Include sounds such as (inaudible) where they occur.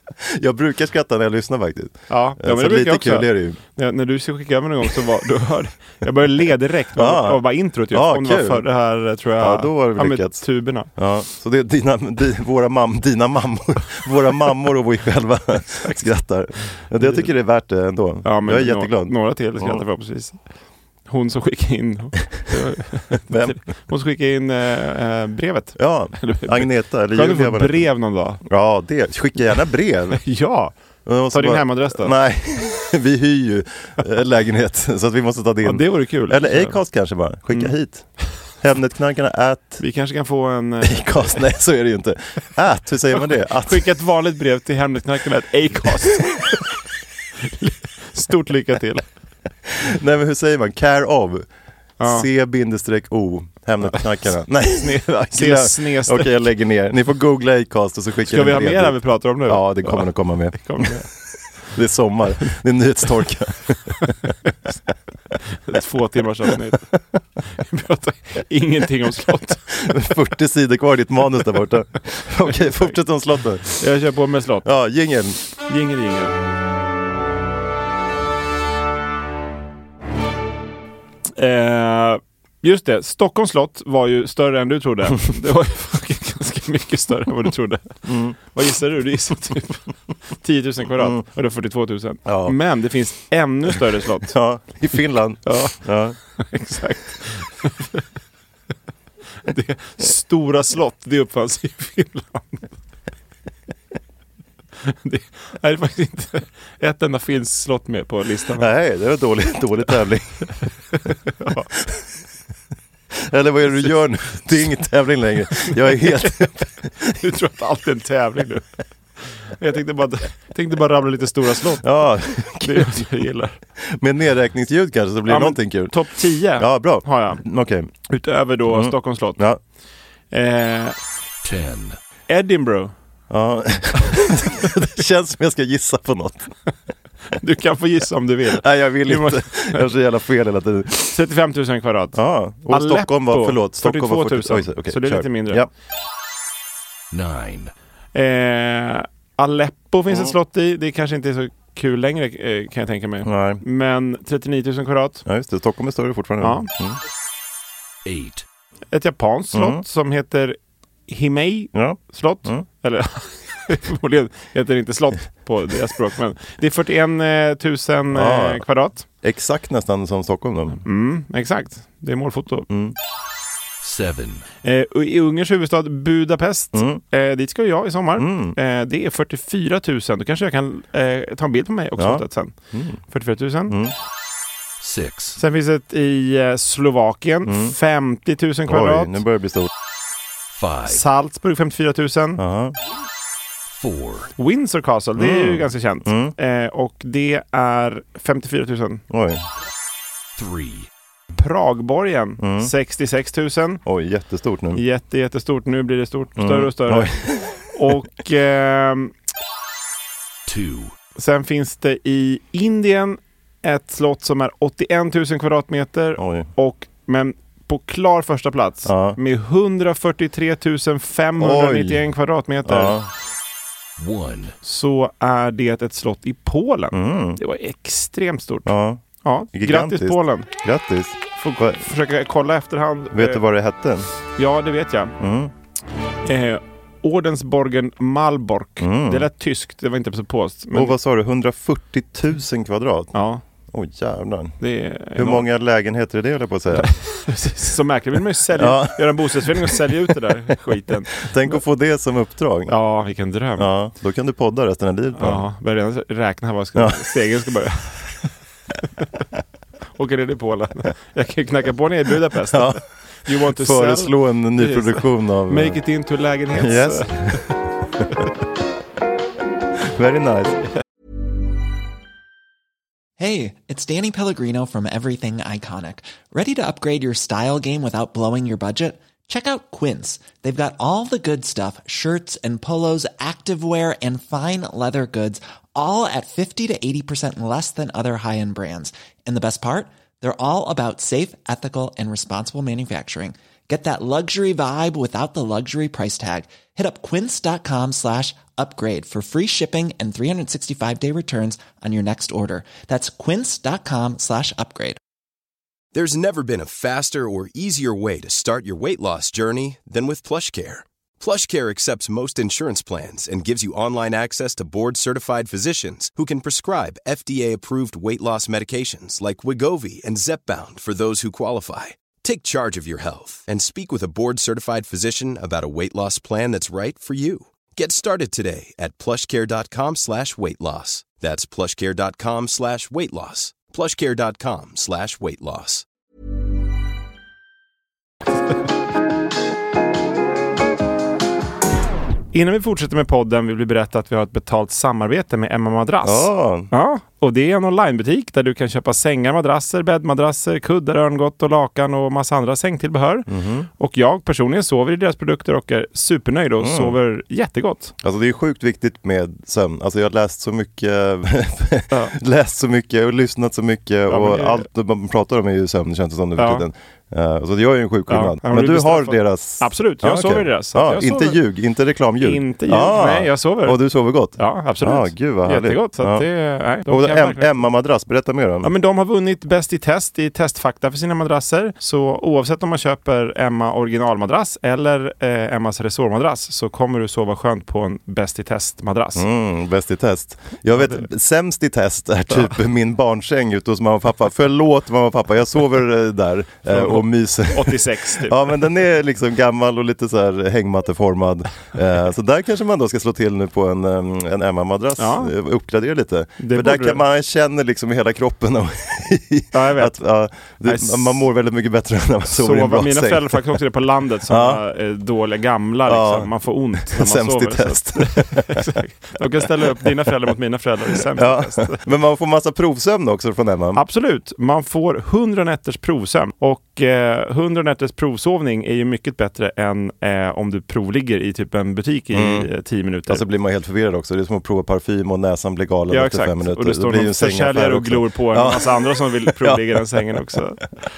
Jag brukar skratta när jag lyssnar faktiskt. Ja, ja men så det brukar lite jag också. kul är det ju. När, när du ska skicka över någon gång så var, då hörde, jag började le direkt av Ah. av bara introt ju. Ah, Om det var kul. för det här eh, tror jag. Ja, då var det ja, med lyckats. tuberna. Ja, så det är dina, di, våra, mam, dina mammor, (laughs) våra mammor och vi (laughs) själva skrattar. Ja, det, jag tycker det är värt det ändå. Ja, men jag är nå- jätteglad. Några till skrattar Ja. förhoppningsvis. Hon som (laughs) skickade in, Vem? hon som skickade in eh, eh, brevet. (laughs) Ja, Agneta eller Skönt att Julia. få var det. brev (laughs) någon dag. Ja, det. Skicka gärna brev. Ja, Jag måste (laughs) ta din bara- hemadress då. Nej, (laughs) vi hyr ju eh, lägenhet (laughs) så att vi måste ta det Ja, in. det Mm. vore kul. Eller Acast kanske bara. Skicka hit. Hemnetknarkarna (laughs) at Vi kanske kan få (laughs) en... eh, Acast. Nej, så är det ju inte. At, hur säger man det? Att. Skicka ett vanligt brev till Hemnetknarkarna, ett (laughs) Acast. Stort lycka till. Nej, men hur säger man? Care of. Ja. C-O, (laughs) Hemnetknarkarna. Nej, snedvärk. Se snedstreck. Okej, jag lägger ner. Ni får googla Acast och så skickar Ska vi ha brev mer än vi dit. pratar om nu? Ja, det kommer nog komma med. Kom med. (laughs) Det är sommar, det är nyhetstorka. Ett två timmars avsnitt. (laughs) Vi pratar ingenting om slott. 40 sidor kvar i ditt manus där (laughs) borta. Okej, fortsätt om slottet. Jag kör på med slott. Ja, jingeln. Jingel, jingel. Eh, just det, Stockholms slott var ju större än du trodde. Det var ju fucking ganska mycket större än vad du trodde. Vad gissar du? Du gissar typ 10 000 kvadrat och det är 42 000. Ja. Men det finns ännu större slott. Ja, i Finland. Ja, (laughs) Ja. (laughs) exakt. Det stora slott, det uppfanns i Finland. Det det är faktiskt inte ett enda finskt slott med på listan. Nej, det var en dålig, dålig (laughs) tävling. Eller vad är det du gör nu? Det är ingen tävling längre. Jag är (laughs) helt... Du tror att allt är en tävling nu. Jag tänkte bara, tänkte bara rabbla lite stora slott. Ja, Det är det jag gillar. med nedräkningsljud kanske så blir det Ja, men någonting kul. Topp 10 Ja, bra. Mm. har jag. Okej. Utöver då Stockholms slott. Ja. Eh, 10, Edinburgh. ja. (laughs) Det känns som jag ska gissa på något. Du kan få gissa om du vill. Nej, jag vill Du måste- inte. Jag har så jävla fel hela tiden. 35 000 kvadrat. Ja, och Aleppo, Stockholm var, förlåt, Stockholm var 42 000. 40 Oj, okej, Så det är kör. lite mindre. Ja. 9, Eh, Aleppo finns ett slott i. Det kanske inte är så kul längre eh, kan jag tänka mig. Nej. Men 39 000 kvadrat. ja, just det. Stockholm är större fortfarande. Ja. Mm. 8, Ett japanskt slott Mm. som heter Himei Ja. slott. Mm. Eller (laughs) förmodligen heter det inte slott på deras språk. Men det är 41 000 Ja. eh, kvadrat. Exakt nästan som Stockholm då. Mm, exakt. Det är målfoto. Mm. 7, Eh, och I Ungerns huvudstad Budapest, Mm. eh, dit ska jag i sommar. Mm. Eh, det är 44 000. Då kanske jag kan eh, ta en bild på mig och Ja. Mm. slottet sen. 44 000. 6, Sen finns ett i eh, Slovakien, 50 000 kvadrat. Mm. Oj, nu börjar det bli stort. 5, Salzburg 54 000. Jaha. 4, Windsor Castle, det är ju ganska känt. Mm. Eh, och det är 54 000. Oj. 3, Pragborgen, Mm. 66 000. Oj, jättestort nu. Jätte, jättestort. Nu blir det stort. Större och större. Mm. Oj. (laughs) Och ehm, 2, sen finns det i Indien ett slott som är 81 000 kvadratmeter. Oj. Och, men på klar första plats Ja. med 143 591 kvadratmeter Ja. 1, så är det ett slott i Polen. Det var extremt stort. Ja. Mm. ja, Grattis Gigantiskt. Polen! grattis. Va- Försöka kolla efterhand. Vet du Eh, vad det hette? Ja, det vet jag. Mm. Eh, Ordensborgen Malbork. Det lät tyskt, det var inte så påst. Men, Mm. Och vad sa du, 140 000 kvadrat? ja, Oj jävlar. det är Hur många lägenheter är det höll jag på att säga? Så märkligt vill man ju sälja, Ja. göra en bostadsförening och sälja ut det där (laughs) skiten. (laughs) Tänk att få det som uppdrag. Ja, vilken dröm. Ja. Ja, då kan du podda resten av livet. Ja. Ja, börjar redan räkna här vad jag ska, Ja. stegen ska börja. Åker ner till Polen. Jag kan ju knacka på ner i Budapest. (laughs) Ja. You want to sell? Föreslå en ny produktion av... eh, Make it into (laughs) lägenhet. Yes. (laughs) Very nice. Hey, it's Danny Pellegrino from Everything Iconic. Ready to upgrade your style game without blowing your budget? Check out Quince. They've got all the good stuff shirts and polos, activewear, and fine leather goods, all at 50 to 80% less than other high end brands. And the best part? They're all about safe, ethical, and responsible manufacturing. Get that luxury vibe without the luxury price tag. Hit up quince.com slash upgrade for free shipping and 365-day returns on your next order. That's quince.com slash upgrade. There's never been a faster or easier way to start your weight loss journey than with PlushCare. PlushCare accepts most insurance plans and gives you online access to board-certified physicians who can prescribe FDA-approved weight loss medications like Wigovi and Zepbound for those who qualify. Take charge of your health and speak with a board-certified physician about a weight loss plan that's right for you. Get started today at plushcare.com slash weight loss. That's plushcare.com slash weight loss. plushcare.com slash weight loss. Innan vi fortsätter med podden vill vi berätta att vi har ett betalt samarbete med Emma Madrass. Ja, Ja, Och det är en onlinebutik där du kan köpa sängar, madrasser, bäddmadrasser, kuddar, örngott och lakan och massa andra sängtillbehör. Mhm. Och jag personligen sover i deras produkter och är supernöjd Mm. och sover jättegott. Alltså det är sjukt viktigt med sömn. Alltså jag har läst så (laughs) mycket, (laughs) läst så mycket och lyssnat så mycket men och det- allt man pratar om är ju sömn känns det som nu för Ja. tiden. Eh, så det gör ju en sjuk skillnad. Ja, men men du du har bestraffar- deras... Absolut, jag sover i deras. Så Ja, jag inte sover- ljug, inte reklamljug. Inte ljug, nej, jag sover. Och du sover gott? Ja, absolut. Ja, gud vad härligt. Jättegott. Så att Ja. det, nej, de Och kan em- verkligen- Emma-madrass, berätta mer om. Ja, men de har vunnit Bäst i test i testfakta för sina madrasser. Så oavsett om man köper Emma originalmadrass eller eh, Emmas resårmadrass så kommer du sova skönt på en Bäst i test-madrass. Mm, bäst i test. Jag vet, sämst i test är typ min barnsäng ute hos mamma och pappa. Förlåt mamma och pappa, jag sover eh, där eh, och myser. 86 typ. (laughs) Ja men den är liksom gammal och lite så här hängmatteformad. Eh, så där kanske man då ska slå till nu på en, em, en Emma-madrass, Ja. eh, uppgradera lite. Det För där borde du. kan man känner liksom i hela kroppen och Ja, jag vet. att ja, Nej, det, s- man mår väldigt mycket bättre när man sover i en Sova. bra Mina säng. (laughs) föräldrar faktiskt också det på landet som Ja. var, eh, dåliga gamla. Liksom. Ja. Man får ont när man Sämst sover. i så att- test. (laughs) (laughs) Exakt. De kan ställa upp dina föräldrar mot mina föräldrar i sämst i Ja. test. Men man får massa provsömn också från Emma. Absolut, man får 100 nätters provsömn och eh, 100 nätters provsovning är ju mycket bättre än eh, om du provligger i typ en butik i eh, 10 minuter. Alltså blir man helt förvirrad också. Det är som att prova parfym och näsan blir galen ja efter exakt, fem minuter. och det står blir ju någon en sängaffär försäljare och också. glor på en Ja. massa andra (laughs) som vill provligga den sängen också.